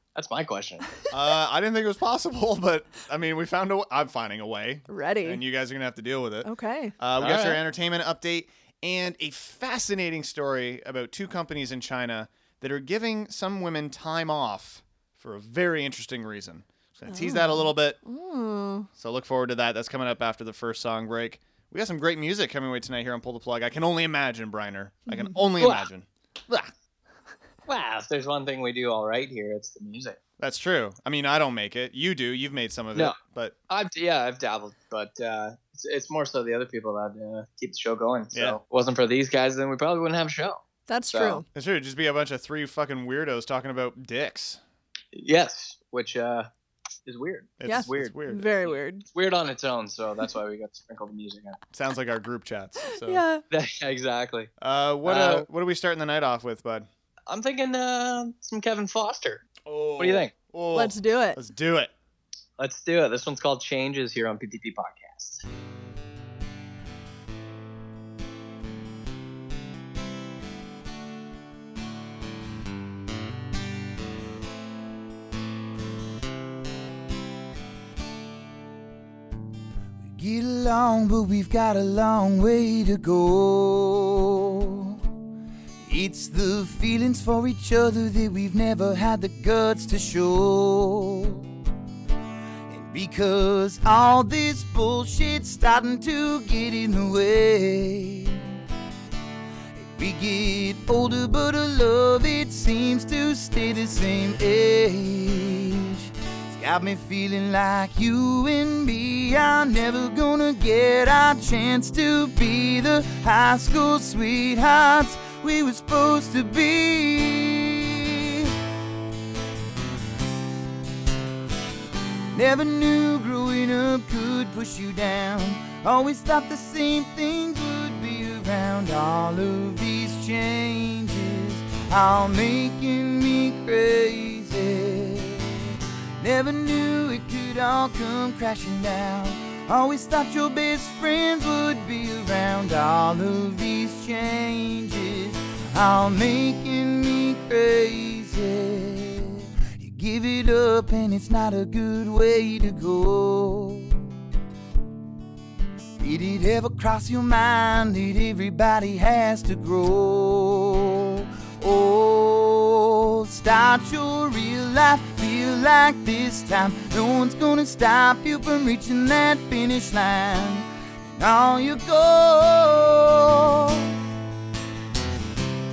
That's my question. uh, I didn't think it was possible, but I mean, we found a. W- I'm finding a way, and Ready. you guys are gonna have to deal with it. Okay. Uh, All we got your right. entertainment update and a fascinating story about two companies in China that are giving some women time off for a very interesting reason. Just gonna tease that a Oh. little bit. Mm. So look forward to that. That's coming up after the first song break. We got some great music coming away tonight here on Pull the Plug. I can only imagine, Briner. I can only Mm-hmm. Blah. imagine. wow, if there's one thing we do all right here, it's the music. That's true. I mean, I don't make it. You do. You've made some of No. it. But I've yeah, I've dabbled, but uh, it's, it's more so the other people that uh, keep the show going. So Yeah. if it wasn't for these guys, then we probably wouldn't have a show. That's So- true. it should just be a bunch of three fucking weirdos talking about dicks. Yes, which uh, is weird. It's Yeah. it's Weird. weird. Very weird. It's weird on its own, so that's why we got to sprinkle the music in. Sounds like our group chats. So. Yeah. exactly. Uh, what uh, Uh, what are we starting the night off with, bud? I'm thinking uh, some Kevin Foster. Oh, What do you think? Oh, Let's do it. let's do it. Let's do it. This one's called Changes here on PTP Podcast. Get along, but we've got a long way to go. It's the feelings for each other that we've never had the guts to show. And because all this bullshit's starting to get in the way. We get older, but our love it seems to stay the same age. It's got me feeling like you and me are never gonna get our chance to be the high school sweethearts we were supposed to be. Never knew growing up could push you down. Always thought the same things would be around. All of these changes are making me crazy. Never knew it could all come crashing down. Always thought your best friends would be around. All of these changes are making me crazy. You give it up and it's not a good way to go. Did it ever cross your mind that everybody has to grow? Oh, show. Start your real life, feel like this time. No one's gonna stop you from reaching that finish line. And on you go.